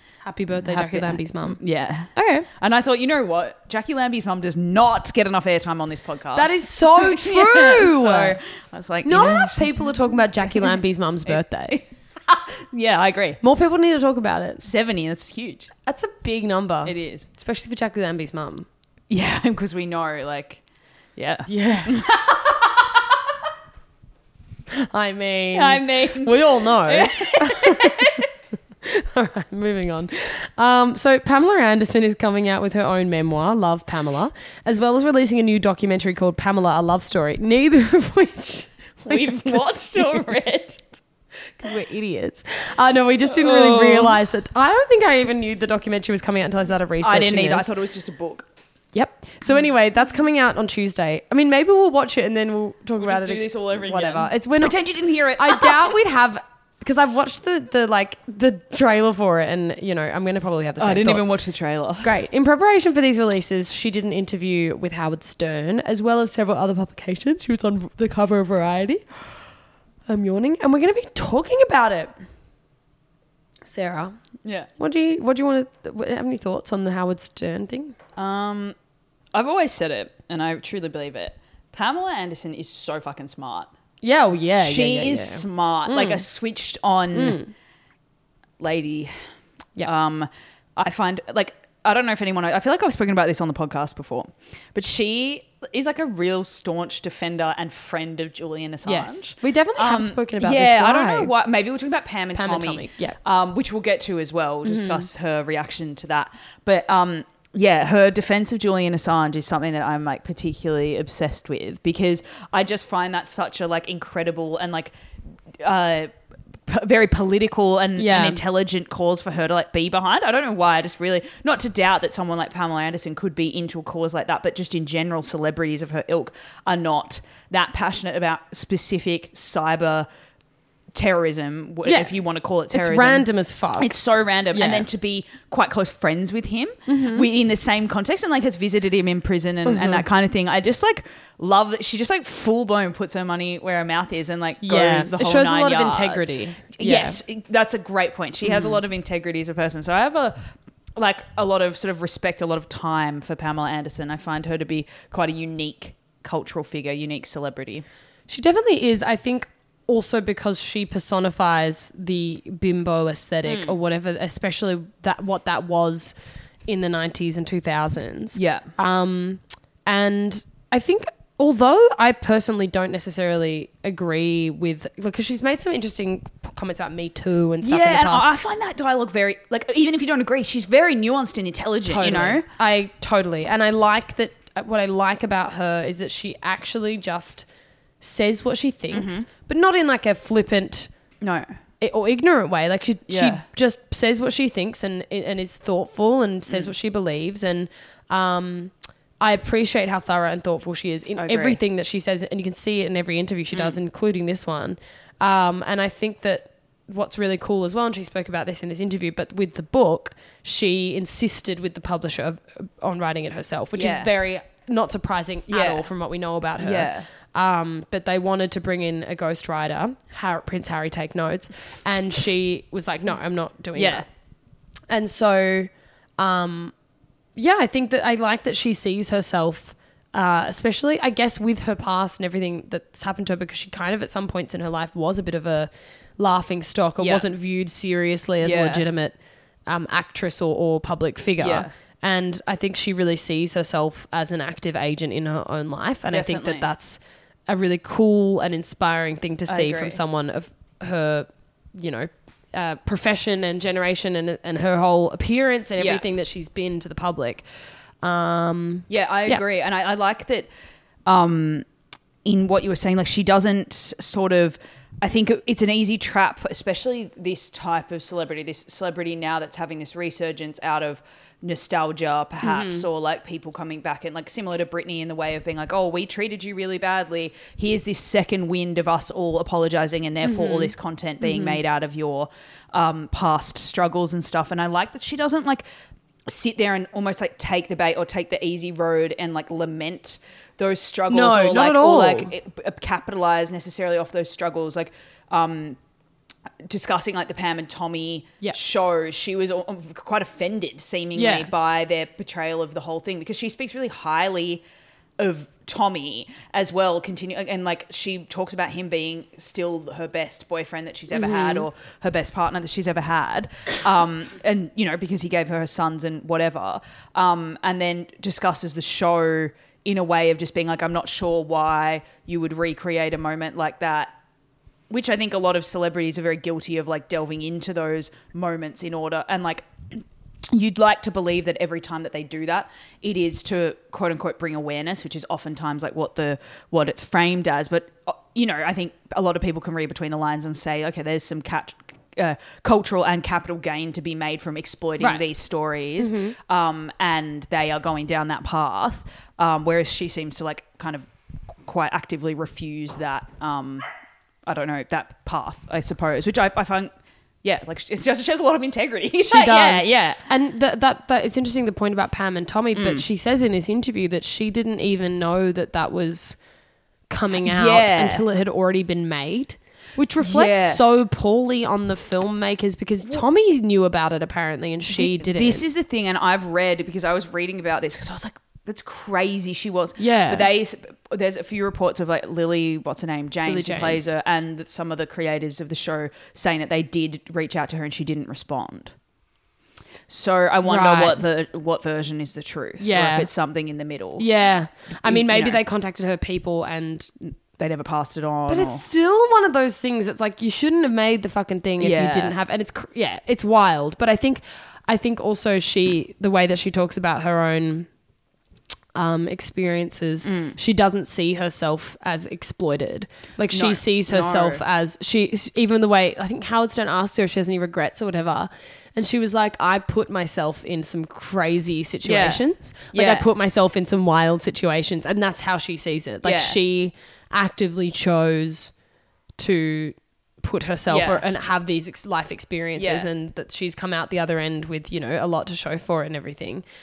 Happy birthday, Happy- Jackie Lambie's mum. Yeah. Okay. And I thought, you know what? Jackie Lambie's mum does not get enough airtime on this podcast. That is so Oh. Yeah, true. so I was like, Not you know- enough people are talking about Jackie Lambie's mum's birthday. Yeah, I agree. More people need to talk about it. 70, that's huge. That's a big number, It is. especially for Jackie Lambie's mum. Yeah, because we know, like, yeah. Yeah. I mean, I mean, We all know. all right, moving on. Um, so Pamela Anderson is coming out with her own memoir, Love Pamela, as well as releasing a new documentary called Pamela: A Love Story. Neither of which we've watched or read. because we're idiots. Uh, no, we just didn't really Oh. realize that. I don't think I even knew the documentary was coming out until I started researching. I didn't either. I this. thought it was just a book. Yep. So anyway, that's coming out on Tuesday. I mean, maybe we'll watch it and then we'll talk We'll about just it. do this all over again. Whatever. It's we're not Pretend you didn't hear it. I doubt we'd have because I've watched the the like the trailer for it, and you know I'm gonna probably have the same. I didn't thoughts. even watch the trailer. Great. In preparation for these releases, she did an interview with Howard Stern as well as several other publications. She was on the cover of Variety. I'm yawning, and we're gonna be talking about it. Sarah, Yeah. what do you what do you want to have any thoughts on the Howard Stern thing? Um, I've always said it, and I truly believe it. Pamela Anderson is so fucking smart. Yeah, oh yeah, yeah, she yeah, is yeah. Mm. smart, like a switched on lady. Yeah. Um, I find like I don't know if anyone. I feel like I've spoken about this on the podcast before, but she is like a real staunch defender and friend of Julian Assange. Um, Yes. We definitely have spoken about yeah, this. I don't know Why? why. Maybe we're talking about Pam and Pam and Tommy. Tommy, yeah. Um, which we'll get to as well. Mm-hmm. Discuss her reaction to that, but um. Yeah, her defense of Julian Assange is something that I'm like particularly obsessed with because I just find that such a like incredible and like uh, p- very political and, Yeah. and intelligent cause for her to like be behind. I don't know why. I just really not to doubt that someone like Pamela Anderson could be into a cause like that, but just in general, celebrities of her ilk are not that passionate about specific cyber terrorism, w- Yeah. if you want to call it It's terrorism. random as fuck. It's so random, Yeah. Mm-hmm. and then to be quite close friends with him we, in the same context, and like has visited him in prison and, and that kind of thing. I just like love that she just like full blown puts her money where her mouth is and like Yeah. goes the It whole shows a nine lot of yards. integrity. Yeah. Mm-hmm. Yes, that's a great point. She has a lot of integrity as a person. So I have a like a lot of sort of respect, a lot of time for Pamela Anderson. I find her to be quite a unique cultural figure, unique celebrity. She definitely is. I think also because she personifies the bimbo aesthetic Hmm. or whatever, especially that what that was in the 90s and 2000s. Yeah. Um, and I think, although I personally don't necessarily agree with, because she's made some interesting p- comments about Me Too and stuff in the yeah, and past. I I find that dialogue very like even if you don't agree, she's very nuanced and intelligent. You know, I totally. And I like that. uh, What I like about her is that she actually just says what she thinks, Mm-hmm. but not in like a flippant no, i- or ignorant way. Like she she Yeah. just says what she thinks and and is thoughtful and says Mm. what she believes and um. I appreciate how thorough and thoughtful she is in I agree. Mm. everything that she says, and you can see it in every interview she does, including this one. Um, and I think that what's really cool as well, and she spoke about this in this interview, but with the book, she insisted with the publisher of, on writing it herself, which Yeah. is very not surprising at Yeah. all from what we know about her. Yeah. Um, but they wanted to bring in a ghostwriter, Har- Prince Harry, take notes. And she was like, no, I'm not doing Yeah. that. And so, um, yeah, I think that I like that she sees herself, uh, especially, I guess, with her past and everything that's happened to her, because she kind of at some points in her life was a bit of a laughing stock or Yeah. wasn't viewed seriously as a Yeah. legitimate um, actress or, or public figure. Yeah. And I think she really sees herself as an active agent in her own life. And I think that Definitely. that's a really cool and inspiring thing to I see from agree. someone of her, you know, uh, profession and generation and, and her whole appearance and Yeah. everything that she's been to the public. Um, yeah, I Yeah. agree, and I, I like that. Um, in what you were saying, like she doesn't sort of. I think it's an easy trap, especially this type of celebrity, this celebrity now that's having this resurgence out of nostalgia, perhaps, or like people coming back and like similar to Britney in the way of being like, oh, we treated you really badly. Here's this second wind of us all apologizing and therefore all this content being made out of your um, past struggles and stuff. And I like that she doesn't like sit there and almost like take the bait or take the easy road and like lament those struggles No, or not like at or all. like it- uh, capitalize necessarily off those struggles like um discussing like the pam and tommy Yeah. show she was al- quite offended seemingly Yeah. by their portrayal of the whole thing because she speaks really highly of tommy as well continue and like she talks about him being still her best boyfriend that she's ever had or her best partner that she's ever had um and you know because he gave her her sons and whatever um and then discusses the show in a way of just being like, I'm not sure why you would recreate a moment like that. Which I think a lot of celebrities are very guilty of, like delving into those moments in order. And like, you'd like to believe that every time that they do that, it is to quote unquote bring awareness, which is oftentimes like what the what it's framed as. But uh, you know, I think a lot of people can read between the lines and say, okay, there's some cat. Uh, cultural and capital gain to be made from exploiting Right. these these stories um, and they are going down that path um, whereas she seems to like kind of quite actively refuse that um, i don't know that path i suppose which i, I find yeah like it's just she has a lot of integrity she she does. yeah, Mm. yeah. And that, that that it's interesting the point about Pam and Tommy, but she says in this interview that she didn't even know that that was coming out Yeah. until it had already been made. Which reflects Yeah. so poorly on the filmmakers because Tommy knew about it apparently and she Th- didn't. This is the thing, and I've read because I was reading about this because I was like, "That's crazy." She was, Yeah. But they, there's a few reports of like Lily, what's her name, James, Lily who James. plays her, and some of the creators of the show saying that they did reach out to her and she didn't respond. So I wonder Right. what the what version is the truth, or Yeah. if it's something in the middle. yeah. I mean, you maybe know. they contacted her people and. They never passed it on. But or- it's still one of those things. It's like you shouldn't have made the fucking thing if Yeah. you didn't have. And it's cr- yeah, it's wild. But I think, I think also she the way that she talks about her own um, experiences, Mm. she doesn't see herself as exploited. Like she No, sees herself no. as she even the way I think Howard Stern asked her if she has any regrets or whatever, and she was like, "I put myself in some crazy situations. Like Yeah. I put myself in some wild situations, and that's how she sees it. Like Yeah. she actively chose to." put herself Yeah. or, and have these ex- life experiences Yeah. and that she's come out the other end with you know a lot to show for it and everything